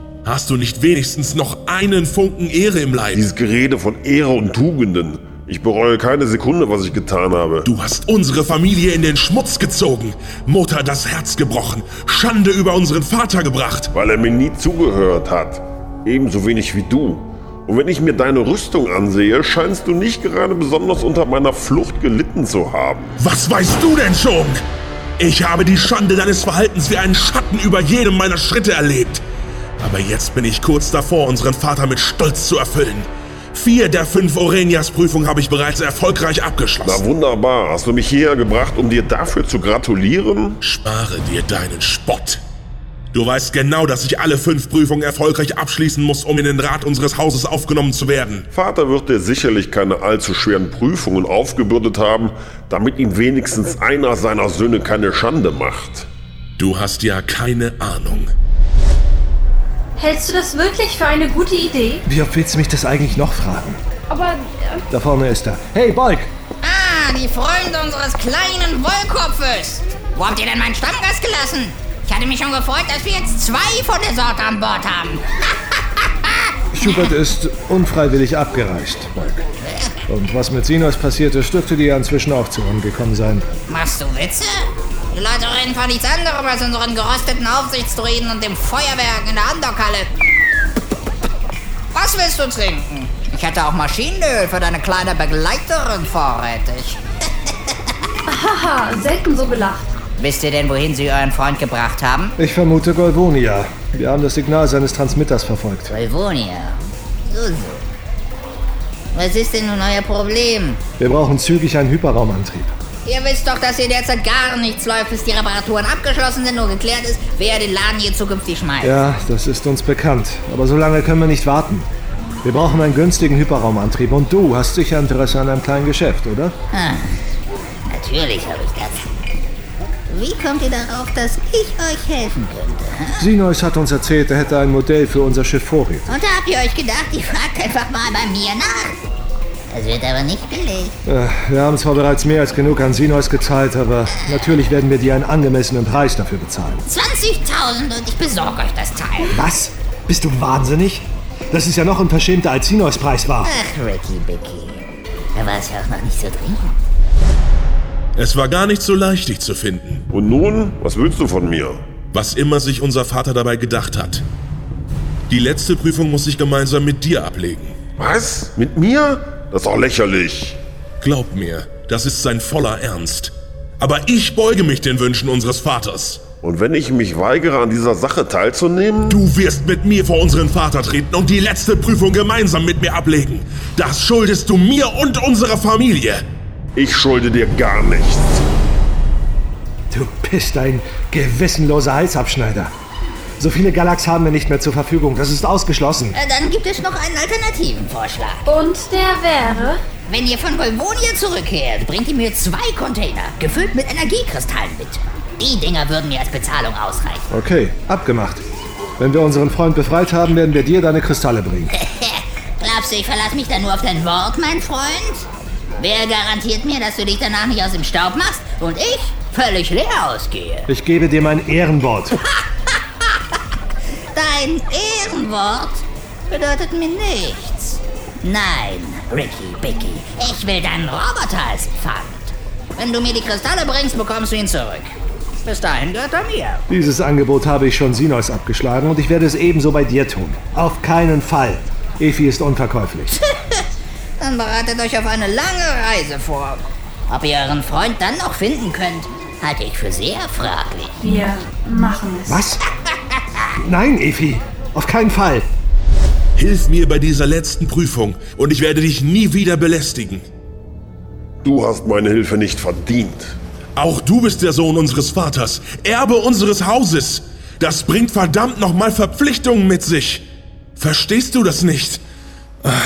Hast du nicht wenigstens noch einen Funken Ehre im Leib? Dieses Gerede von Ehre und Tugenden. Ich bereue keine Sekunde, was ich getan habe. Du hast unsere Familie in den Schmutz gezogen, Mutter das Herz gebrochen, Schande über unseren Vater gebracht. Weil er mir nie zugehört hat. Ebenso wenig wie du. Und wenn ich mir deine Rüstung ansehe, scheinst du nicht gerade besonders unter meiner Flucht gelitten zu haben. Was weißt du denn schon? Ich habe die Schande deines Verhaltens wie einen Schatten über jedem meiner Schritte erlebt. Aber jetzt bin ich kurz davor, unseren Vater mit Stolz zu erfüllen. Vier der fünf Orenias-Prüfungen habe ich bereits erfolgreich Na abgeschlossen. wunderbar. Hast du mich hierher gebracht, um dir dafür zu gratulieren? Spare dir deinen Spott. Du weißt genau, dass ich alle fünf Prüfungen erfolgreich abschließen muss, um in den Rat unseres Hauses aufgenommen zu werden. Vater wird dir sicherlich keine allzu schweren Prüfungen aufgebürdet haben, damit ihm wenigstens einer seiner Söhne keine Schande macht. Du hast ja keine Ahnung. Hältst du das wirklich für eine gute Idee? Wie oft willst du mich das eigentlich noch fragen? Aber äh, Da vorne ist er. Hey, Bolk! Ah, die Freunde unseres kleinen Wollkopfes. Wo habt ihr denn meinen Stammgast gelassen? Ich hatte mich schon gefreut, dass wir jetzt zwei von der Sorte an Bord haben. Schubert ist unfreiwillig abgereist, Bolk. Und was mit Sinos passiert ist, dürfte dir ja inzwischen auch zu Ohren gekommen sein. Machst du Witze? Die Leute reden von nichts anderem als unseren gerosteten Aufsichtsdruiden und dem Feuerwerk in der Andockhalle. Was willst du trinken? Ich hätte auch Maschinenöl für deine kleine Begleiterin vorrätig. haha, selten so belacht. Wisst ihr denn, wohin sie euren Freund gebracht haben? Ich vermute Golvonia. Wir haben das Signal seines Transmitters verfolgt. Salvonia. So, so. Was ist denn nun euer Problem? Wir brauchen zügig einen Hyperraumantrieb. Ihr wisst doch, dass hier derzeit gar nichts läuft, bis die Reparaturen abgeschlossen sind und geklärt ist, wer den Laden hier zukünftig schmeißt. Ja, das ist uns bekannt. Aber so lange können wir nicht warten. Wir brauchen einen günstigen Hyperraumantrieb und du hast sicher Interesse an einem kleinen Geschäft, oder? Ah, natürlich habe ich das. Wie kommt ihr darauf, dass ich euch helfen könnte? hä? Sinois hat uns erzählt, er hätte ein Modell für unser Schiff vorrätig. Und da habt ihr euch gedacht, ihr fragt einfach mal bei mir nach. Das wird aber nicht billig. Äh, Wir haben zwar bereits mehr als genug an Sinois gezahlt, aber natürlich werden wir dir einen angemessenen Preis dafür bezahlen. 20.000 und ich besorge euch das Teil. Was? Bist du wahnsinnig? Das ist ja noch unverschämter als Sinois Preis war. Ach, Ricky Bicky. Da war es ja auch noch nicht so dringend. Es war gar nicht so leicht, dich zu finden. Und nun, was willst du von mir? Was immer sich unser Vater dabei gedacht hat. Die letzte Prüfung muss ich gemeinsam mit dir ablegen. Was? Mit mir? Das ist doch lächerlich. Glaub mir, das ist sein voller Ernst. Aber ich beuge mich den Wünschen unseres Vaters. Und wenn ich mich weigere, an dieser Sache teilzunehmen? Du wirst mit mir vor unseren Vater treten und die letzte Prüfung gemeinsam mit mir ablegen. Das schuldest du mir und unserer Familie. Ich schulde dir gar nichts. Du bist ein gewissenloser Halsabschneider. So viele Galax haben wir nicht mehr zur Verfügung. Das ist ausgeschlossen. Äh, Dann gibt es noch einen alternativen Vorschlag. Und der wäre? Wenn ihr von Golvonia zurückkehrt, bringt ihr mir zwei Container, gefüllt mit Energiekristallen mit. Die Dinger würden mir als Bezahlung ausreichen. Okay, abgemacht. Wenn wir unseren Freund befreit haben, werden wir dir deine Kristalle bringen. Glaubst du, ich verlasse mich da nur auf dein Wort, mein Freund? Wer garantiert mir, dass du dich danach nicht aus dem Staub machst und ich völlig leer ausgehe? Ich gebe dir mein Ehrenwort. Dein Ehrenwort bedeutet mir nichts. Nein, Ricky Bicky, ich will deinen Roboter als Pfand. Wenn du mir die Kristalle bringst, bekommst du ihn zurück. Bis dahin gehört er mir. Dieses Angebot habe ich schon Sinos abgeschlagen und ich werde es ebenso bei dir tun. Auf keinen Fall. Efi ist unverkäuflich. Dann bereitet euch auf eine lange Reise vor. Ob ihr euren Freund dann noch finden könnt, halte ich für sehr fraglich. Wir machen es. Was? Nein, Efi. Auf keinen Fall. Hilf mir bei dieser letzten Prüfung und ich werde dich nie wieder belästigen. Du hast meine Hilfe nicht verdient. Auch du bist der Sohn unseres Vaters, Erbe unseres Hauses. Das bringt verdammt nochmal Verpflichtungen mit sich. Verstehst du das nicht?